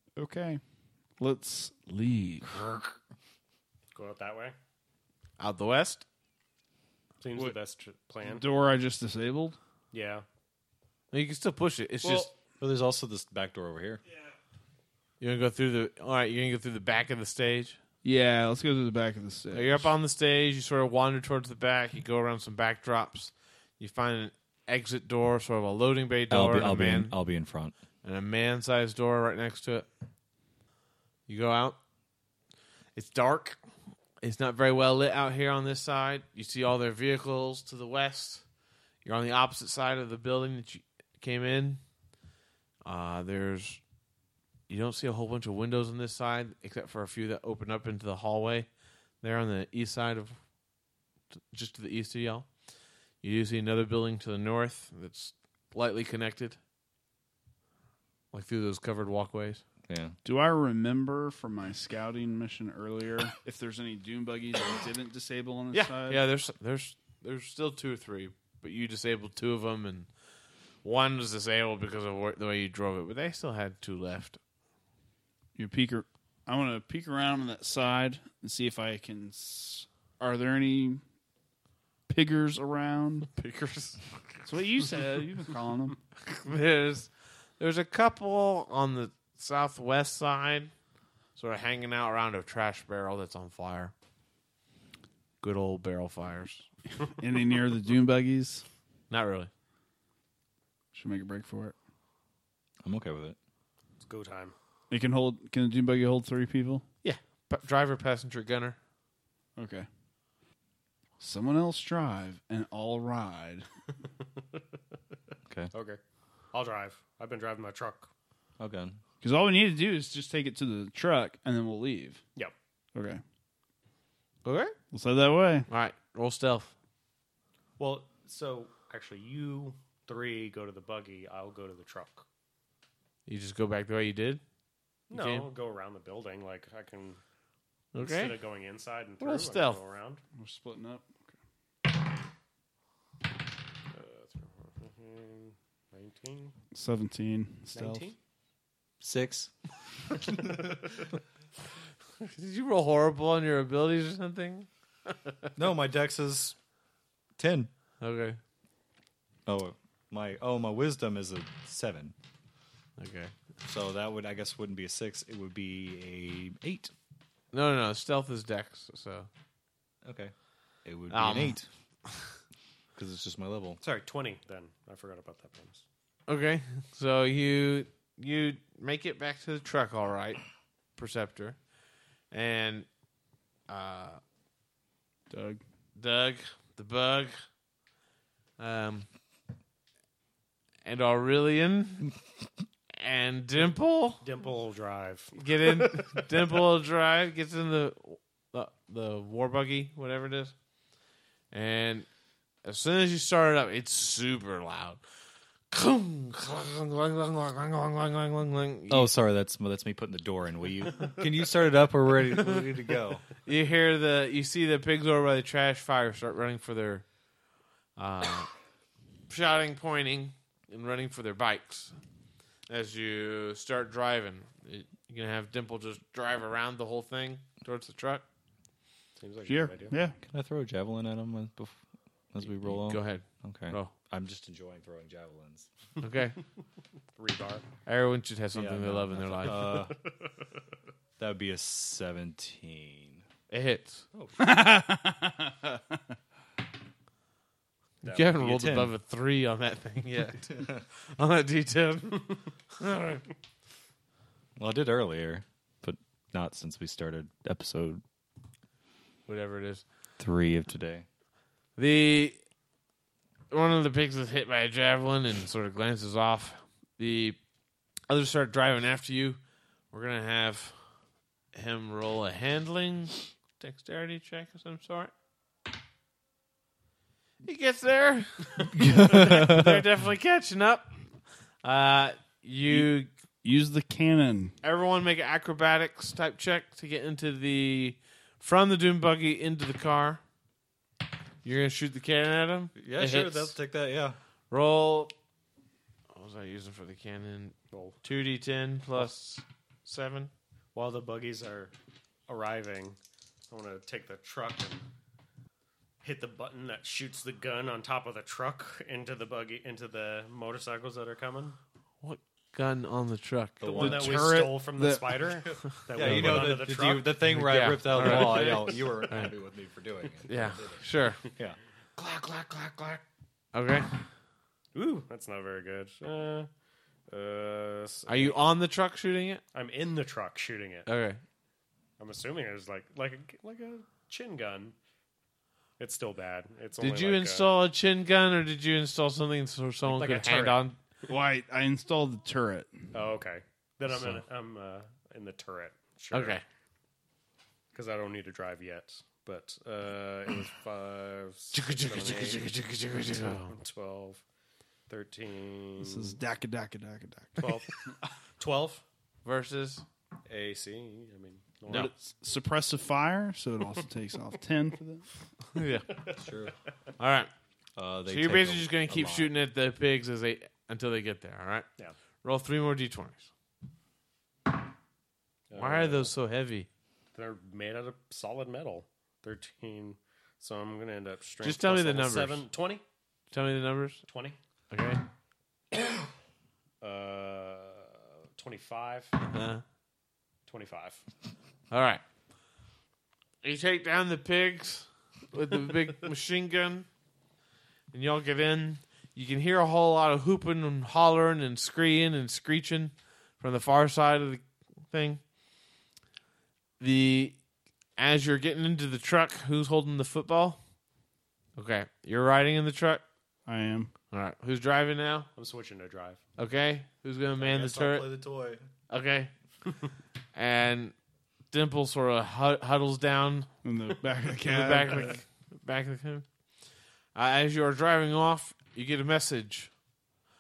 Okay. Let's leave. Go out that way. Out the west? Seems the best tr- plan. Door I just disabled. Yeah. Well, You can still push it. It's just Well, Oh, there's also this back door over here. you're gonna go through the all right, you're gonna go through the back of the stage. Yeah, let's go to the back of the So stage. you're up on the stage. You sort of wander towards the back. You go around some backdrops. You find an exit door, sort of a loading bay door, and, I'll be. I'll a be. man, In, I'll be in front. and a man-sized door right next to it. You go out. It's dark. It's not very well lit out here on this side. You see all their vehicles to the west. You're on the opposite side of the building that you came in. Uh, there's you don't see a whole bunch of windows on this side, except for a few that open up into the hallway there on the east side of just to the east of y'all. You do see another building to the north that's lightly connected, like through those covered walkways. Yeah. Do I remember from my scouting mission earlier if there's any doom buggies I didn't disable on this Yeah, side? yeah. There's there's there's still two or three, but you disabled two of them, and one was disabled because of wh- the way you drove it. But they still had two left. You peek. Or, I want to peek around on that side and see if I can. s- Are there any piggers around? Pickers. That's what you said. You've been calling them. there's there's a couple on the southwest side, sort of hanging out around a trash barrel that's on fire. Good old barrel fires. Any near the doom buggies? Not really. Should make a break for it. I'm okay with it. It's go time. It can hold. Can the doom buggy hold three people? Yeah. P- driver, passenger, gunner. Okay. Someone else drive and I'll ride. Okay. Okay. I'll drive. I've been driving my truck. I'll go. Because all we need to do is just take it to the truck and then we'll leave. Yep. Okay. Okay. Let's head that way. All right. Roll stealth. Well, so actually, you three go to the buggy. I'll go to the truck. You just go back the way you did. You No, can? I'll go around the building. Like I can instead Okay. of going inside and through, Roll I can stealth. go around. We're splitting up. Uh, Nineteen. 17. Stealth. Nineteen. Six. Did you roll horrible on your abilities or something? No, my dex is ten. Okay. Oh, my oh my wisdom is a seven. Okay. So that would I guess wouldn't be a six. It would be a eight. No, no, no. Stealth is dex, so. Okay. It would be Um. an eight because it's just my level. Sorry, twenty. Then I forgot about that bonus. Okay. So you you make it back to the truck all right, Perceptor. And uh Doug. Doug, the bug, um and Aurelian and Dimple Dimple drive. get in Dimple will drive, gets in the, the the war buggy, whatever it is. And as soon as you start it up, it's super loud. Oh, sorry. That's that's me putting the door in. Will you? Can you start it up? We're ready, we're ready to go. You hear the you see the pigs over by the trash fire start running for their uh, shouting, pointing, and running for their bikes. As you start driving, it, you're gonna have Dimple just drive around the whole thing towards the truck. Seems like Yeah. a good idea. Yeah. Can I throw a javelin at him as, bef- as we roll on? Go ahead. Okay. Roll. I'm just enjoying throwing javelins. Okay. Rebar. Everyone should have something Yeah, they no, love in their life. Uh, that would be a 17. it hits. Oh. That you haven't would be a rolled 10. above a three on that thing yet. on that D10. Well, I did earlier, but not since we started episode Whatever it is. three of today. The one of the pigs is hit by a javelin and sort of glances off. The others start driving after you. We're gonna have him roll a handling dexterity check of some sort. He gets there. They're definitely catching up. Uh, you Use the cannon. everyone make an acrobatics type check to get into the from the doom buggy into the car. You're gonna shoot the cannon at him. It hits. take that. Yeah. roll. What was I using for the cannon? Roll two d ten plus seven. While the buggies are arriving, I want to take the truck and hit the button that shoots the gun on top of the truck into the buggy into the motorcycles that are coming. What gun on the truck? The, one that we turret stole from the, that- spider. That Yeah, we you put know onto the, the, the, truck. the thing where Yeah. I ripped out the All right. wall. I know you weren't happy with me for doing it. yeah, sure. Yeah. clack clack clack clack. Okay. Ooh, that's not very good. Uh, uh, s- Are you on the truck shooting it? I'm in the truck shooting it. Okay. I'm assuming it was like like a, like a chin gun. It's still bad. It's Did only you like a- install a chin gun, or did you install something so someone Like a could hand turret. on? Why? I installed the turret. oh, okay. Then I'm in, So- I'm uh, in the turret. Sure. Okay. Because I don't need to drive yet. But uh, it was five, six, seven, eight, nine, 12, 13, This is daka daka daka daka. 12. 12 Versus AC. I mean, no. S- Suppressive fire, so it also takes off 10 for that. yeah. Sure. All right. Uh, they So you're take basically a- just gonna a keep lot. shooting at the pigs as they until they get there. All right. Yeah. Roll three more d20s. Why are those so heavy? They're made out of solid metal. 13. So I'm going to end up strength. Just tell me plus the level numbers. 7, 20? Tell me the numbers. 20? Okay. Uh, 25. Uh-huh. Uh, 25. all right. You take down the pigs with the big machine gun, and y'all get in. You can hear a whole lot of hooping and hollering and screeing and screeching from the far side of the thing. The as you're getting into the truck, who's holding the football? Okay, you're riding in the truck. I am. All right, who's driving now? I'm switching to drive. Okay, who's gonna man the turret? the toy. Okay. and Dimple sort of hu- huddles down In the back of the in cab. the back of the, back of the cab. Uh, as you are driving off, you get a message